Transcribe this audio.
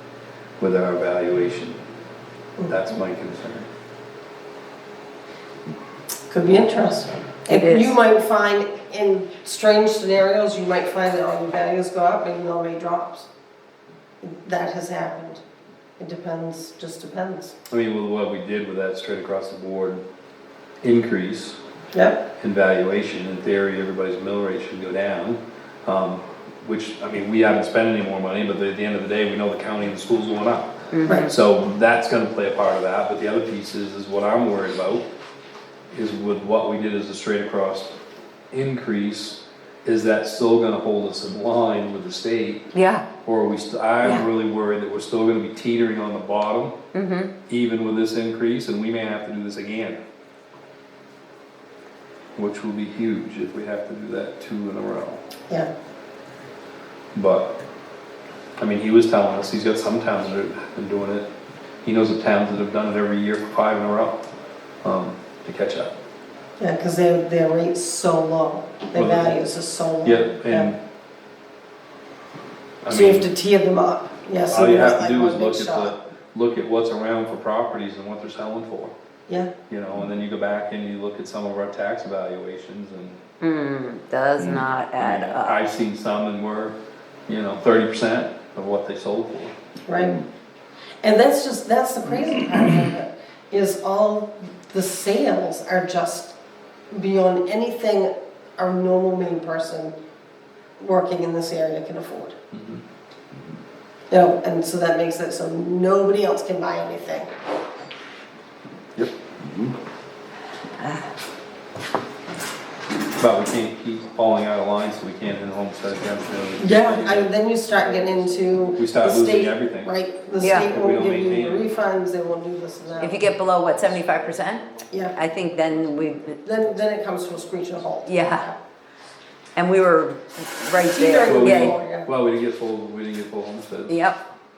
with our evaluation. That's my concern. Could be interesting. It And You is. might find, in strange scenarios, you might find that all your values go up and your rate drops. That has happened. It depends, just depends. I mean, with what we did with that straight across the board increase Yep. in valuation, in theory, everybody's mill rate should go down. Um, which, I mean, we haven't spent any more money, but at the end of the day, we know the county and the schools going up. Mm-hmm. Right. So that's gonna play a part of that, but the other piece is, is what I'm worried about, is with what we did as a straight across increase, is that still gonna hold us in line with the state? yeah, Or are we, st- Yeah. I'm really worried that we're still gonna be teetering on the bottom, Mm-hmm. even with this increase, and we may have to do this again. Which will be huge if we have to do that two in a row. Yeah. But, I mean, he was telling us, he's got some towns that have been doing it. He knows of towns that have done it every year for five in a row, um, to catch up. Yeah, because their, their rate's so low, their Well, they- values are so low. Yeah, and. I So you have mean, to tear them up, yes. all you have to do is look at the, look at what's around for properties and what they're selling for, Yeah, you know, and then you go back and you look at some of our tax evaluations and. Hmm, does not I add mean, up. I've seen some and were, you know, thirty percent of what they sold for. right. And that's just, that's the crazy part of it, is all the sales are just beyond anything our normal main person working in this area can afford. Mm-hmm. You know, and so that makes it so nobody else can buy anything. Yep. But we can't keep falling out of line, so we can't in homestead exemption. Yeah, I, then you start getting into. We start the losing state, everything. Right, the Yeah. state If we won't don't give you maintain refunds, they won't do this and that. If you get below, what, seventy-five percent? Yeah, I think then we, then, then it comes to a screeching halt. Yeah. and we were right Either there, Well, we yeah, didn't- well, we didn't get full, we didn't get full homestead. yep,